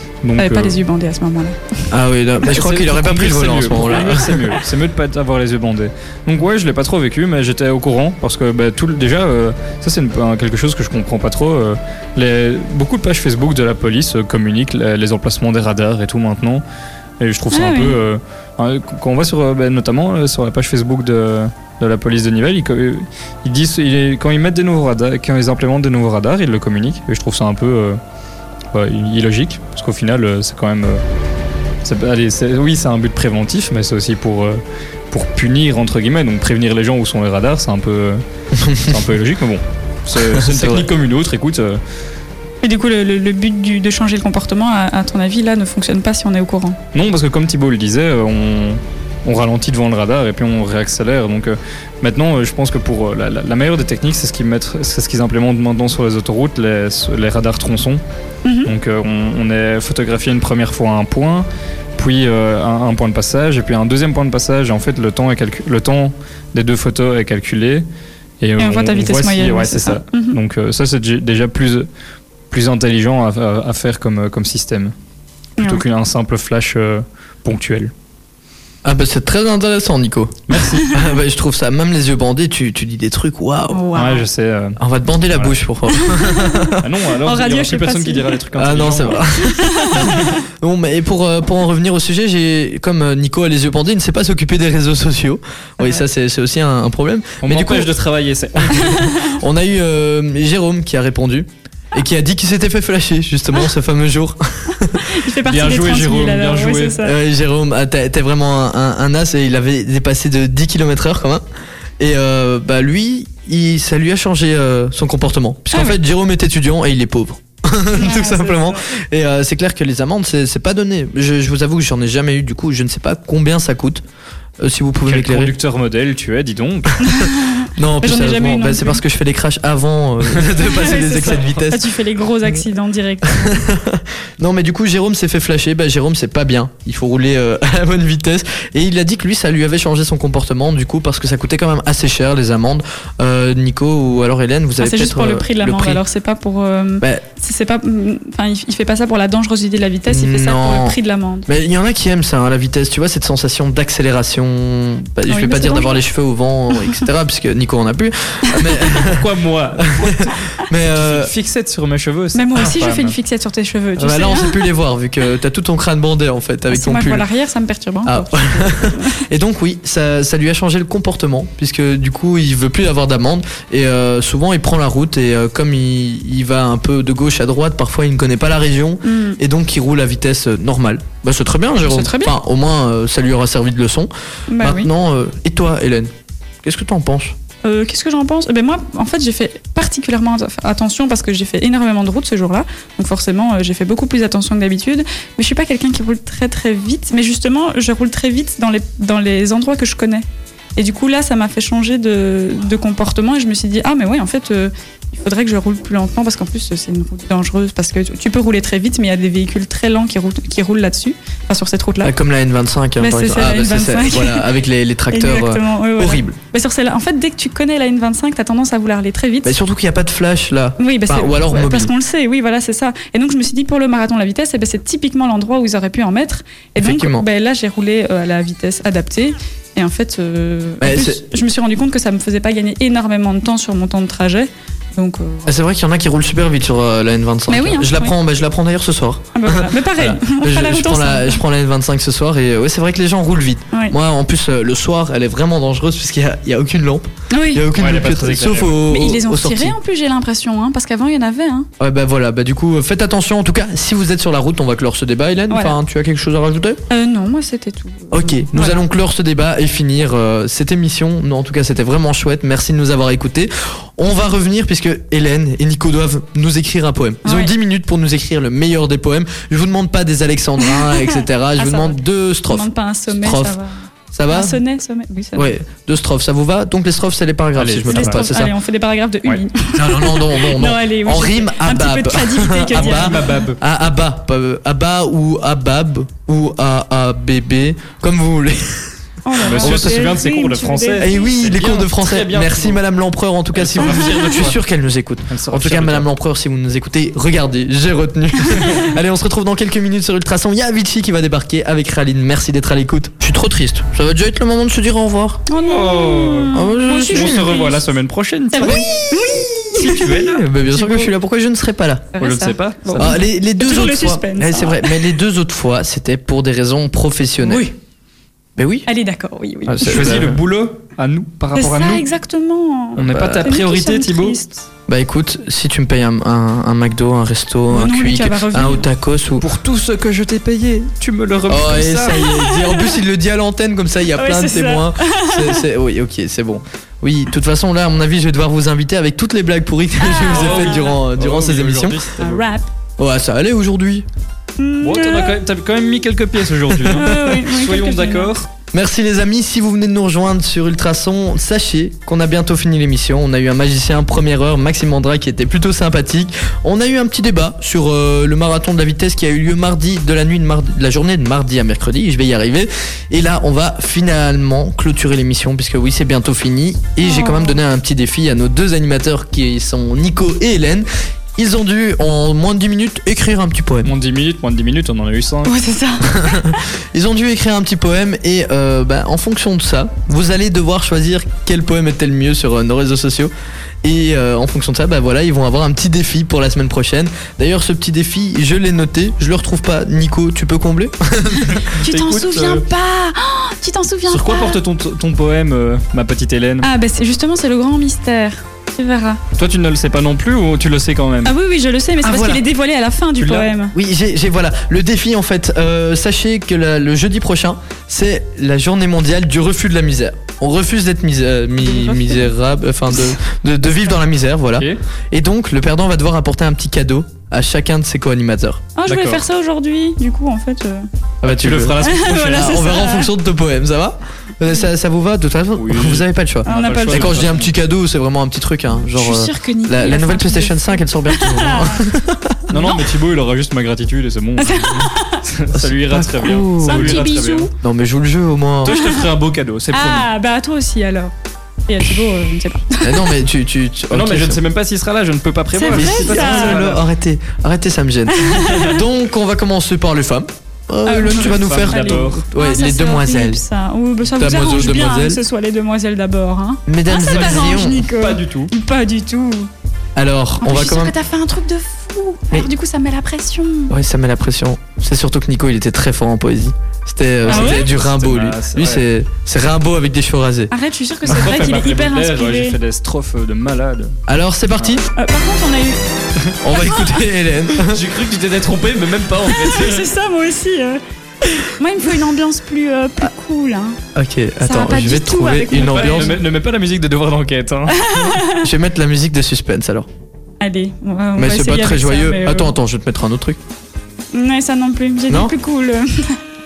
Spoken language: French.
Donc, T'avais Ah, pas euh, les yeux bandés à ce moment-là. Ah oui, là, bah, je crois c'est- qu'il aurait pour pas pris le conduire, volant en c'est ce moment-là. mieux. Pour conduire, C'est mieux. C'est mieux de pas avoir les yeux bandés. Donc ouais, je l'ai pas trop vécu, mais j'étais au courant parce que bah, tout le- déjà euh, ça c'est une- un- quelque chose que je comprends pas trop. euh, les, beaucoup de pages Facebook de la police euh, communiquent les, les emplacements des radars et tout maintenant. Et je trouve ça Ah un oui. peu. euh, hein, quand on voit sur, euh, ben, notamment euh, sur la page Facebook de, de la police de Nivelles, ils, co- euh, ils disent, ils- quand ils mettent des nouveaux radars, quand ils implémentent des nouveaux radars, ils le communiquent. Et je trouve ça un peu euh, bah, illogique, parce qu'au final, euh, c'est quand même. euh, c'est pas- allez, c'est- oui, c'est un but préventif, mais c'est aussi pour. euh, pour punir entre guillemets, donc prévenir les gens où sont les radars, c'est un peu, euh, c'est un peu illogique, mais bon, c'est c'est une C'est technique comme une autre. Écoute, euh, Et du coup, le, le- le but du- de changer le comportement, à, à ton avis, là, ne fonctionne pas si on est au courant. Non, parce que comme Thibault le disait, euh, on, on ralentit devant le radar et puis on réaccélère. Donc euh, maintenant, euh, je pense que pour euh, la, la- la meilleure des techniques, c'est ce qu'ils mettent- c'est ce qu'ils implémentent maintenant sur les autoroutes, les, les radars tronçons. Mhm. Donc euh, on, on est photographié une première fois un point, puis euh, un, un point de passage, et puis un deuxième point de passage. Et en fait, le temps, est calcu- le temps des deux photos est calculé. Et on voit ta vitesse si- moyenne. ouais, c'est ça. Mhm. Donc euh, ça, c'est dé- déjà plus, plus intelligent à, à- à faire comme, euh, comme système, plutôt Ouais. qu'un simple flash euh, ponctuel. Ah bah c'est très intéressant Nico. Merci. Ah bah, je trouve ça, même les yeux bandés, tu, tu dis des trucs, waouh. Oh, Wow. Ouais, je sais. euh. On va te bander la Voilà. bouche pour Ah non, alors En il y aura radio, je sais plus pas personne si- qui dira les trucs Ah non, c'est intelligents. vrai. bon, mais pour, euh, pour en revenir au sujet, j'ai comme euh, Nico a les yeux bandés, il ne sait pas s'occuper des réseaux sociaux. Oui, Ouais. ça c'est c'est aussi un, un problème. On Mais du m'empêche coup- de travailler. c'est- On a eu euh, Jérôme qui a répondu et qui a dit qu'il s'était fait flasher justement ce fameux jour. Il fait partie Bien des joué, 30 000, Jérôme, bien alors, ouais, joué. c'est ça. Ouais, Jérôme, ah, t'es t'es vraiment un, un- un as et il avait dépassé de 10 km/h quand même. Et euh, bah lui, il, ça lui a changé euh, son comportement. Puisqu'en Ah oui. fait, Jérôme est étudiant et il est pauvre. Tout c'est simplement. Et euh, c'est clair que les amendes, c'est c'est pas donné. Je, je vous avoue que j'en ai jamais eu du coup. Je ne sais pas combien ça coûte. Euh, si vous pouvez Quel m'éclairer. conducteur modèle tu es, dis donc. Non, Mais plus Ah, j'en ai jamais eu sérieusement, non bah, c'est plus. parce que je fais les crashs avant euh, de passer Ouais, les c'est excès ça. de vitesse. Ah, tu fais les gros accidents directs. Non, mais du coup, Jérôme s'est fait flasher. Bah, Jérôme, c'est pas bien. Il faut rouler euh, à la bonne vitesse. Et il a dit que lui, ça lui avait changé son comportement, du coup, parce que ça coûtait quand même assez cher, les amendes. Euh, Nico ou alors Hélène, vous Ah, avez c'est juste peut-être, pour le euh, prix de l'amende. Alors c'est pas pour. euh, Bah. c'est c'est pas. Enfin, il il fait pas ça pour la dangerosité de la vitesse. Il fait ça pour Non. le prix de l'amende. Mais il y en a qui aiment ça, hein, la vitesse, tu vois, cette sensation d'accélération. Bah, je Ah Oui, vais mais pas c'est dire d'avoir les cheveux au vent, etc., parce que Nico en a plus. Mais, Pourquoi moi mais Ah, euh, Une Fixette sur mes cheveux. c'est Mais moi aussi, je infâme. fais une fixette sur tes cheveux. Tu Ah, bah, sais. hein. là, on sait plus les voir, vu que t'as tout ton crâne bandé, en fait, avec si ton moi je pull. vois l'arrière, ça me perturbe. Ah. encore. Et donc oui, ça, ça lui a changé le comportement, puisque du coup il veut plus avoir d'amende, et euh, souvent il prend la route, et euh, comme il, il va un peu de gauche à droite, parfois il ne connaît pas la région, Hmm. et donc il roule à vitesse euh, normale. Bah c'est très bien Jérôme, C'est très bien. Enfin, au moins euh, ça lui aura servi de leçon. Bah oui. Maintenant, euh, et toi Hélène Qu'est-ce que t'en penses Euh, Qu'est-ce que j'en pense Eh ben moi, en fait, j'ai fait particulièrement at- attention parce que j'ai fait énormément de route ce jour-là. Donc forcément, euh, j'ai fait beaucoup plus attention que d'habitude. Mais je suis pas quelqu'un qui roule très très vite. Mais justement, je roule très vite dans les dans les endroits que je connais. Et du coup là, ça m'a fait changer de, de comportement et je me suis dit ah mais ouais en fait. euh, il faudrait que je roule plus lentement parce qu'en plus euh, c'est une route dangereuse parce que tu- tu peux rouler très vite mais il y a des véhicules très lents qui roulent, qui roulent là-dessus, enfin sur cette route-là. Ah, Comme la N25, hein, Bah, par c'est exemple. ça, la c'est ça, N25. voilà, avec les, les tracteurs euh, Exactement, ouais, voilà. horribles. Mais sur celle-là, en fait, dès que tu connais la N25, t'as tendance à vouloir aller très vite. Bah, surtout qu'il n'y a pas de flash là. Oui, bah, Enfin, c'est- ou alors ouais, mobile. parce qu'on le sait, oui, voilà, c'est ça. Et donc je me suis dit pour le marathon de la vitesse, eh ben, c'est typiquement l'endroit où ils auraient pu en mettre. Et donc Effectivement. ben, là, j'ai roulé euh, à la vitesse adaptée. Et en fait, euh, en Ouais, plus, c'est- je me suis rendu compte que ça me faisait pas gagner énormément de temps sur mon temps de trajet. Donc, euh, Ah, c'est vrai qu'il y en a qui roulent super vite sur euh, la N25. Mais oui, hein, je la oui. prends, bah, je la prends d'ailleurs ce soir. ah, ben, voilà. Mais pareil, on je, fera la je route prends la, ensemble. je prends la N25 ce soir et euh, ouais, c'est vrai que les gens roulent vite. Ouais. Moi, en plus, euh, le soir, elle est vraiment dangereuse puisqu'il n'y a, il y a aucune lampe, il Ah Oui. n'y a aucune Ouais, elle est lampe, pas très éclairée, sauf au, Mais ils les au- ont aux sorties. tirés en plus, j'ai l'impression, hein, parce qu'avant il y en avait. Hein. Ouais, bah voilà, bah du coup, euh, faites attention. En tout cas, si vous êtes sur la route, on va clore ce débat, Hélène. Voilà. Enfin, tu as quelque chose à rajouter Euh, non, moi c'était tout. Ok, nous Voilà. allons clore ce débat et finir euh, cette émission. Non, en tout cas, c'était vraiment chouette. Merci de nous avoir écoutés. On va revenir puisque Hélène et Nico doivent nous écrire un poème. Ils ont Ouais. 10 minutes pour nous écrire le meilleur des poèmes. Je vous demande pas des alexandrins, etc. Je Ah, ça vous demande va. deux On strophes. demande pas un sommet, Strophe. ça va. Ça va Un sonnet, sommet. Oui, ça va. Ouais, deux strophes, ça vous va Donc les strophes, c'est les paragraphes, Allez, si je me Les trompe pas, strophes. c'est ça Allez, on fait des paragraphes de une Ouais. ligne. Non, non, non, non, non. Non, allez, oui, en je- rime, un petit peu abab. de créativité que dire. Abab. Ah, Babab. À abba, pas- euh, abba ou abab ou à abb, comme vous voulez. Oh là là. Monsieur se souvient de ses cours de Eh français. Et Eh oui, C'est les bien, cours de français. très bien. Merci Madame l'Empereur en tout cas si vous Je suis sûr qu'elle nous écoute. Elle sera En tout fière cas de Madame l'Empereur si vous nous écoutez, regardez, j'ai retenu. Allez, on se retrouve dans quelques minutes sur Ultrason. Il y a Avicii qui va débarquer avec Raline. Merci d'être à l'écoute. Je suis trop triste. Ça va déjà être le moment de se dire au revoir. Oh toi. non. Oh. Ah, ouais, je- Moi, je suis On se juste revoit triste. la semaine prochaine. C'est toi. vrai Eh ben, bien sûr que je suis là. Pourquoi je ne serai pas là Oh, Je ne sais pas. Ça- Ah, les, les deux Toujours autres le fois. suspense. Eh, c'est vrai. Mais les deux autres fois, c'était pour des raisons professionnelles. Oui. Mais oui. Allez, d'accord, oui, oui. Ah, c'est- Choisis euh, le boulot à nous par C'est rapport à ça, nous. exactement. On n'est pas ta C'est nous qui priorité, sommes Thibaut. tristes. Bah écoute, si tu me payes un, un- un McDo, un resto, Oh un non, quick, Lucas va revenir. un hot tacos ou. Pour tout ce que je t'ai payé, tu me le remets Oh, comme et ça. ça y est, il dit- en plus il le dit à l'antenne comme ça, il y a Ouais, plein de c'est témoins. C'est- c'est- oui, ok, c'est bon. Oui, de toute façon, là, à mon avis, je vais devoir vous inviter avec toutes les blagues pourries que je vous ai Ah, Oh, faites oui. durant, durant Oh, ces oui, émissions. aujourd'hui, c'était Un beau. rap. Ouais, ça allait aujourd'hui. Bon, t'en as quand même- t'as quand même mis quelques pièces aujourd'hui. hein. Oui, oui, oui, Soyons quelques-unes. d'accord. Merci les amis, si vous venez de nous rejoindre sur Ultrason, sachez qu'on a bientôt fini l'émission. On a eu un magicien première heure, Maxime Mandra, qui était plutôt sympathique. On a eu un petit débat sur euh, le marathon de la vitesse qui a eu lieu mardi, de la nuit de, mardi, de la journée de mardi à mercredi. Je vais y arriver. Et là, on va finalement clôturer l'émission, puisque oui, c'est bientôt fini. Et j'ai quand même donné un petit défi à nos deux animateurs qui sont Nico et Hélène. Ils ont dû, en moins de 10 minutes, écrire un petit poème. Moins de 10 minutes, moins de 10 minutes, on en a eu 5. Ouais, c'est ça. Ils ont dû écrire un petit poème et euh, bah, en fonction de ça, vous allez devoir choisir quel poème était le mieux sur euh, nos réseaux sociaux. Et euh, en fonction de ça, bah voilà, ils vont avoir un petit défi pour la semaine prochaine. D'ailleurs, ce petit défi, je l'ai noté, je le retrouve pas. Nico, tu peux combler Tu t'en Écoute, souviens euh, pas Oh, Tu t'en souviens Sur quoi pas porte ton, ton poème, euh, ma petite Hélène Ah, bah c'est- justement, c'est le grand mystère. Tu verras. Toi, tu ne le sais pas non plus ou tu le sais quand même Ah oui, oui, je le sais, mais c'est Ah, parce voilà. qu'il est dévoilé à la fin du Tu l'as poème. Oui, j'ai j'ai- voilà le défi en fait. euh, sachez que la- le jeudi prochain, c'est la journée mondiale du refus de la misère. On refuse d'être mis- euh, mi- misérable, enfin de, de- de vivre dans la misère, voilà. Ok. Et donc, le perdant va devoir apporter un petit cadeau à chacun de ses co-animateurs. Oh, je voulais D'accord. faire ça aujourd'hui. Du coup, en fait. euh, Ah bah Tu le feras la semaine prochaine. Voilà, Ah, c'est on verra ça. en fonction de ton poème, ça va Euh, ça, ça vous va De toute façon, Oui. vous avez pas le choix. Ah, on n'a pas le Et choix. quand je dis un petit cadeau, c'est vraiment un petit truc, hein, Je genre suis euh, sûre que Nico. la, il la a nouvelle fait un truc PlayStation de 5, elle sort bientôt. hein. Non, non, mais Thibaut, il aura juste ma gratitude et c'est bon. ça lui ira très bien. cool. Ça Un lui petit ira très bien. bisou. non mais joue le jeu au moins. Toi, je te ferai un beau cadeau, c'est promis. Ah, bah à toi aussi alors. Et à Thibaut, euh, je ne sais pas. Ah non mais tu, tu, tu- Ah non, ok, mais je ne ça- sais même pas s'il sera là, je ne peux pas prévoir. C'est Je vrai, sais pas ça. s'il Ah, sera là, là. arrêtez, arrêtez, ça me gêne. Donc on va commencer par les femmes. Euh, Ah, Hélène, oui. tu vas nous Femmes faire Allez. d'abord. ouais, Ah, ça, les c'est demoiselles. horrible, ça. Oui, bah, ça vous Damoiseau, arrange bien demoiselle. que ce soit les demoiselles d'abord. Hein. Mesdames ça et t'arrange, messieurs. Nico. Pas du tout. Pas du tout. Alors, on En va plus, Ah, je suis quand sûre même que t'as fait un truc de fou. Mais- Alors, du coup, ça met la pression. Ouais, ça met la pression. C'est surtout que Nico, il était très fort en poésie. C'était euh, Ah c'était ouais du Rimbaud, lui. C'était ma- Lui, c'est c'est c'est Rimbaud avec des cheveux rasés. Arrête, je suis sûre que Ma c'est prof, vrai elle qu'il m'a est pris hyper Baudelaire, J'ai inspiré. fait des strophes de malade. Alors, c'est parti. Euh, par contre, on a eu. On va écouter Hélène. J'ai cru que tu t'étais trompé, mais même pas en c'est ça, moi aussi. euh. Moi, il me faut une ambiance plus, euh, Ah. plus cool. Hein. Ok, va attends, pas je du vais tout trouver avec une Ne mets pas- ambiance. Ne, mets- ne mets pas la musique de devoir d'enquête. Hein. Ah, Je vais mettre la musique de suspense alors. Allez, on va- on Mais va c'est essayer pas très avec ça, joyeux. mais, euh, Attends, attends, je vais te mettre un autre truc. Ouais, ça non plus. J'ai dit Non plus cool.